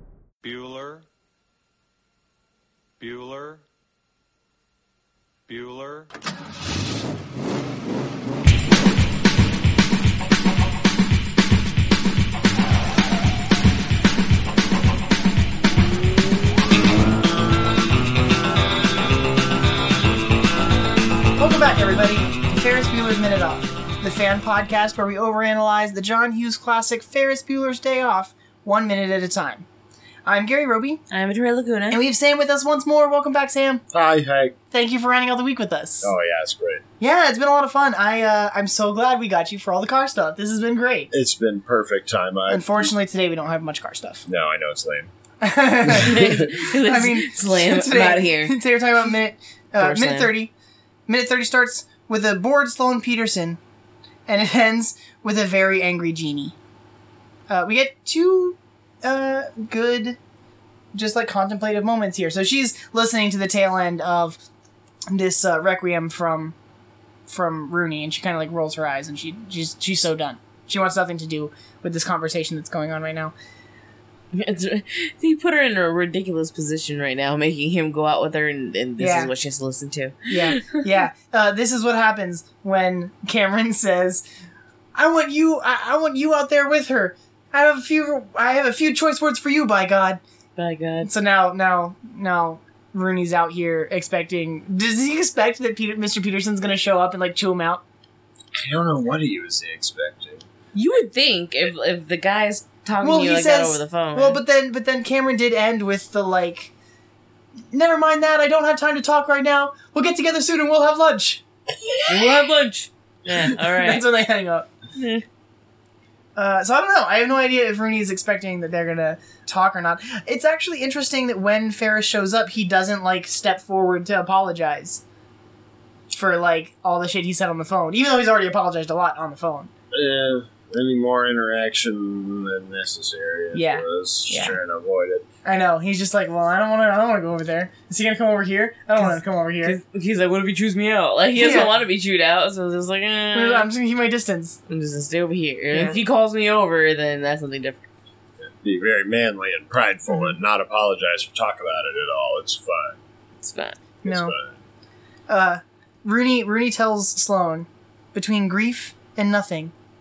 Bueller. Bueller. Bueller. Welcome back, everybody, to Ferris Bueller's Minute Off, the fan podcast where we overanalyze the John Hughes classic Ferris Bueller's Day Off, one minute at a time. I'm Gary Roby, I'm Victoria Laguna. and we have Sam with us once more. Welcome back, Sam. Hi, hey. Thank you for running out the week with us. Oh yeah, it's great. Yeah, it's been a lot of fun. I uh, I'm so glad we got you for all the car stuff. This has been great. It's been perfect time. I Unfortunately, today we don't have much car stuff. no, I know it's lame. I I mean, slam today, about here. Today we're talking about minute uh, Power minute slam. thirty. Minute thirty starts with a bored Sloan Peterson, and it ends with a very angry genie. Uh, we get two uh, good, just like contemplative moments here. So she's listening to the tail end of this uh, requiem from from Rooney, and she kind of like rolls her eyes, and she she's she's so done. She wants nothing to do with this conversation that's going on right now. It's, he put her in a ridiculous position right now, making him go out with her, and, and this Yeah. is what she has to listen to. yeah, yeah. Uh, this is what happens when Cameron says, "I want you. I, I want you out there with her. I have a few. I have a few choice words for you. By God." By God. So now, now, now, Rooney's out here expecting. Does he expect that Peter, Mr. Peterson's going to show up and like chew him out? I don't know what he was expecting. You would think if, if the guy's talking Well, to you he like that says- over the phone. Well, but then, but then Cameron did end with the like. Never mind that. I don't have time to talk right now. We'll get together soon and we'll have lunch. we'll have lunch. Yeah, all right. That's when they hang up. Yeah. Uh, so I don't know. I have no idea if Rooney is expecting that they're gonna talk or not. It's actually interesting that when Ferris shows up, he doesn't like step forward to apologize for like all the shit he said on the phone, even though he's already apologized a lot on the phone. Uh, any more interaction than necessary? Yeah. I was Yeah. trying to avoid it. I know. He's just like, well, I don't want to. I don't want to go over there. Is he gonna come over here? I don't want him to come over here. 'Cause He's like, what if he chews me out? Like, he doesn't Yeah. want to be chewed out, so it's just like, eh, I'm I'm just gonna keep my distance. just gonna stay over here. Yeah. If he calls me over, then that's something different. Be very manly and prideful, and not apologize or talk about it at all. It's fine. It's fine. It's No. fine. Uh, Rooney. Rooney tells Sloane, between grief and nothing,